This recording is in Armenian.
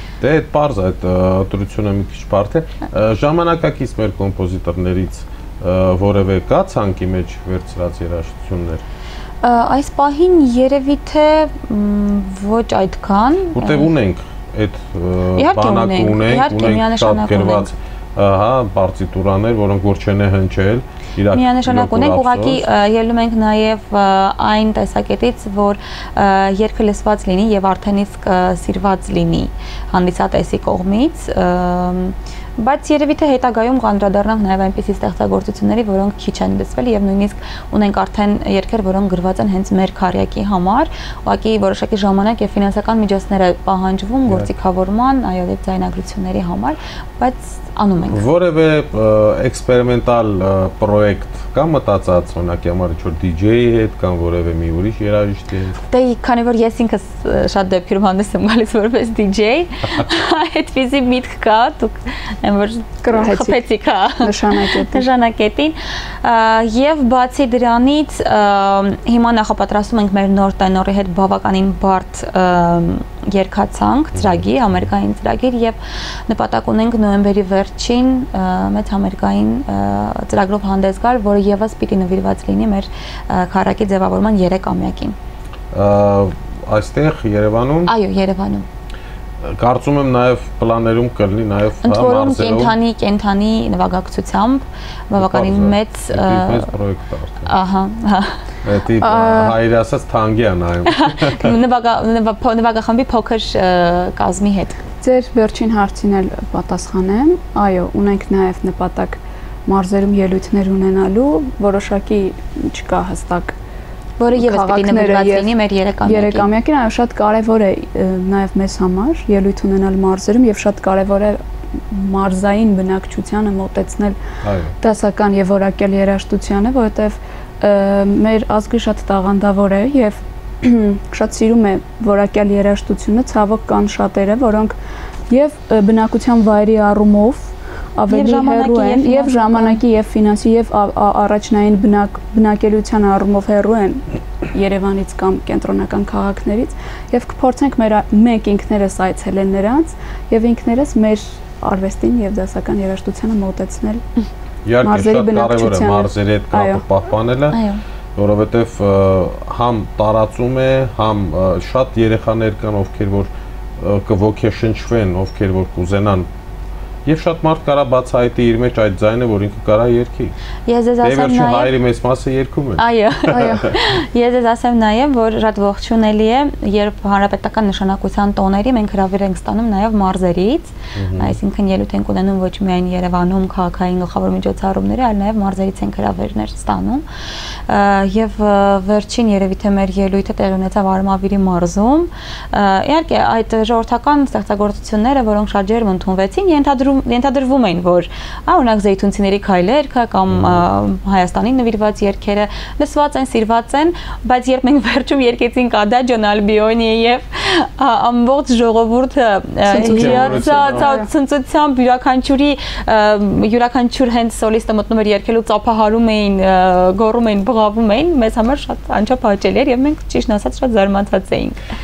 Դե այդ է, այդ ը, ընտրությունը մի քիչ բարդ է։ Ժամանակակից մեր կոմպոզիտորներից որևէ կա ցանկի մեջ վերցրած երաժշտություններ։ այս պահին երևի թե ոչ այդքան Որտեղ ունենք այդ բանակը ունենք, ունենք, շատ գրված ահա պարտիտուրաներ, որոնք որ չեն հնչել, իրակ Միանշանակ ունենք, ուղղակի ելնում ենք նաև այն տեսակետից, որ ա, երգը լսված լինի եւ արդեն իսկ սիրված լինի հանդիսատեսի կողմից, ա, բայց երևի թե հետագայում կանդրադառնանք նաև այնպիսի ստեղծագործությունների, որոնք քիչ են լսվել եւ նույնիսկ ունենք արդեն երգեր, որոնք գրված են հենց մեր քարյակի համար, ուղղակի որոշակի ժամանակ եւ ֆինանսական միջոցներ է պահանջվում գործիքավորման, այո, եւ ձայնագրությունների համար, բայց անում ենք։ Որևէ էքսպերիմենտալ պրոյեկտ կա մտածած օրինակի համար ինչ որ DJ-ի հետ կամ որևէ մի ուրիշ երաժիշտի հետ։ Դե քանի որ ես ինքս շատ դեպքերում հանդես եմ գալիս որպես DJ, այդպեսի միտք կա, դուք այն որ խփեցիք, հա Նշանակետին։ նշանակետին եւ բացի դրանից հիմա նախապատրաստում ենք մեր նոր տենորի հետ բավականին բարդ երկացանք ծրագիր, ամերիկային ծրագիր եւ նպատակ ունենք նոյեմբերի վերջին մեծ ամերիկային ծրագրով հանդես գալ, որը եւս պիտի նվիրված լինի մեր քարակի ձևավորման 3-ամյակին։ Ա, Այստեղ Երևանում Այո, Երևանում։ կարծում եմ նաև պլաներում կլինի նաև հա, Ընդ կենթանի կենթանի նվագակցությամբ բավականին մեծ մեծ պրոյեկտ արդեն։ ահա, հա Դա հայրի ասած թանգի է նայում։ նվագա նվա- նվագախմբի փոքր կազմի հետ։ Ձեր վերջին հարցին էլ պատասխանեմ։ Այո, ունենք նաև նպատակ մարզերում ելույթներ ունենալու, որոշակի չկա հստակ որը եւս պիտի Քաղաքները նվիրված լինի մեր երեքամյակին։ Երեկամյակին այո շատ կարևոր է նաև մեզ համար ելույթ ունենալ մարզերում եւ շատ կարևոր է մարզային բնակչությանը մոտեցնել դասական եւ որակյալ երաժշտությանը, որովհետեւ մեր ազգը շատ տաղանդավոր է եւ շատ սիրում է որակյալ երաժշտությունը, ցավոք կան շատերը, որոնք եւ բնակության վայրի առումով ավելի ժամանակի հեռու են եւ ժամանակի եւ ֆինանսի եւ առաջնային բնակ բնակելիության առումով հեռու են Երևանից կամ կենտրոնական քաղաքներից եւ կփորձենք մեր մենք ինքներս այցելել նրանց եւ ինքներս մեր արվեստին եւ դասական երաժշտությանը մոտեցնել Իհարկե Մարզերի շատ կարևոր է մարզերի հետ կապը պահպանելը, Այո։ որովհետև համ տարածում է, համ շատ երեխաներ կան, ովքեր որ ը, կոգեշնչվեն, ովքեր որ կուզենան Եվ շատ մարդ կարա բացահայտի իր մեջ այդ ձայնը, որ ինքը կարա երգի։ Ես ձեզ ասեմ նաև հայերի մեծ մասը երգում են։ Այո։ Այո։ Ես ձեզ ասեմ նաև, որ շատ ողջունելի է, երբ հանրապետական նշանակության տոների մենք հրավեր ենք ստանում նաև մարզերից, այսինքն ելույթ ենք ունենում ոչ միայն Երևանում քաղաքային գլխավոր միջոցառումների, այլ նաև մարզերից ենք հրավերներ ստանում։ Եվ վերջին երևի թե մեր ելույթը տեղի ունեցավ Արմավիրի մարզում։ Իհարկե այդ ժողովրդական ստեղծագործությունները, որոնք շատ ջերմ ընդունվեցին, ենթադրում ենթադրվում էին, որ ա օրինակ Զեյթունցիների քայլերքը կամ ա, Հայաստանի նվիրված երգերը լսված են, սիրված են, բայց երբ մենք վերջում երգեցինք Ադաջոն Ալբիոնի եւ ամբողջ ժողովուրդը Ցնծությամբ յուրաքանչյուրի յուրաքանչյուր հենց սոլիստը մտնում էր երգելու ծափահարում էին, գոռում էին, բղավում էին, մեզ համար շատ անչափ հաճելի էր եւ մենք ճիշտ ասած շատ զարմացած էինք։